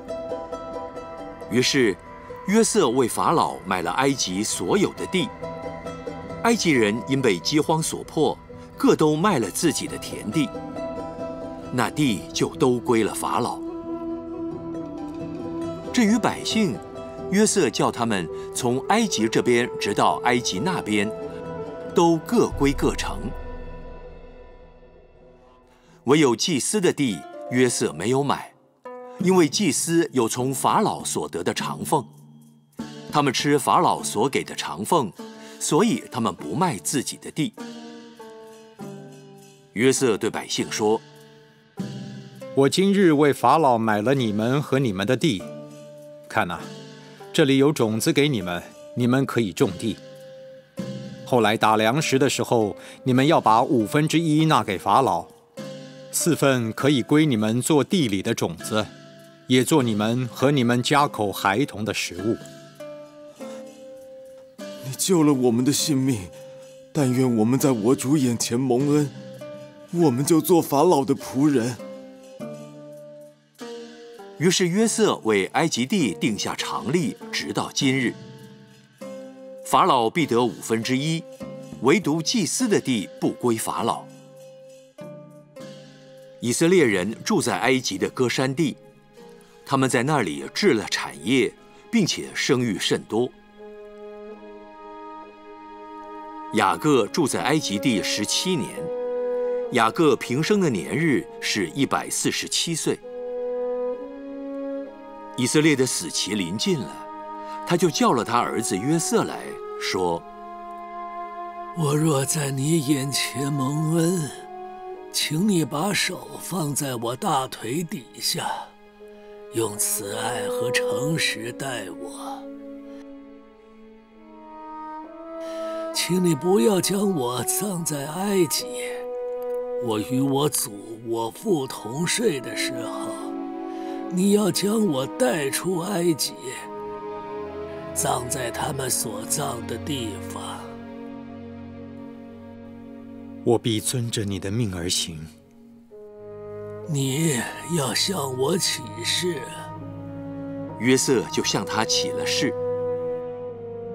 于是，约瑟为法老买了埃及所有的地。埃及人因被饥荒所迫，各都卖了自己的田地。那地就都归了法老。至于百姓，约瑟叫他们从埃及这边直到埃及那边，都各归各城。唯有祭司的地，约瑟没有买，因为祭司有从法老所得的长俸，他们吃法老所给的长俸，所以他们不卖自己的地。约瑟对百姓说：“我今日为法老买了你们和你们的地，看呐，这里有种子给你们，你们可以种地。后来打粮食的时候，你们要把五分之一纳给法老，四份可以归你们做地里的种子，也做你们和你们家口孩童的食物。救了我们的性命，但愿我们在我主眼前蒙恩。”我们就做法老的仆人。于是约瑟为埃及地定下常例，直到今日。法老必得五分之一，唯独祭司的地不归法老。以色列人住在埃及的歌山地，他们在那里置了产业，并且生育甚多。雅各住在埃及地十七年。雅各平生的年日是一百四十七岁。以色列的死期临近了，他就叫了他儿子约瑟来说：“我若在你眼前蒙恩，请你把手放在我大腿底下，用慈爱和诚实待我。请你不要将我葬在埃及。”我与我祖、我父同睡的时候，你要将我带出埃及，葬在他们所葬的地方。我必遵着你的命而行。你要向我起誓。约瑟就向他起了誓。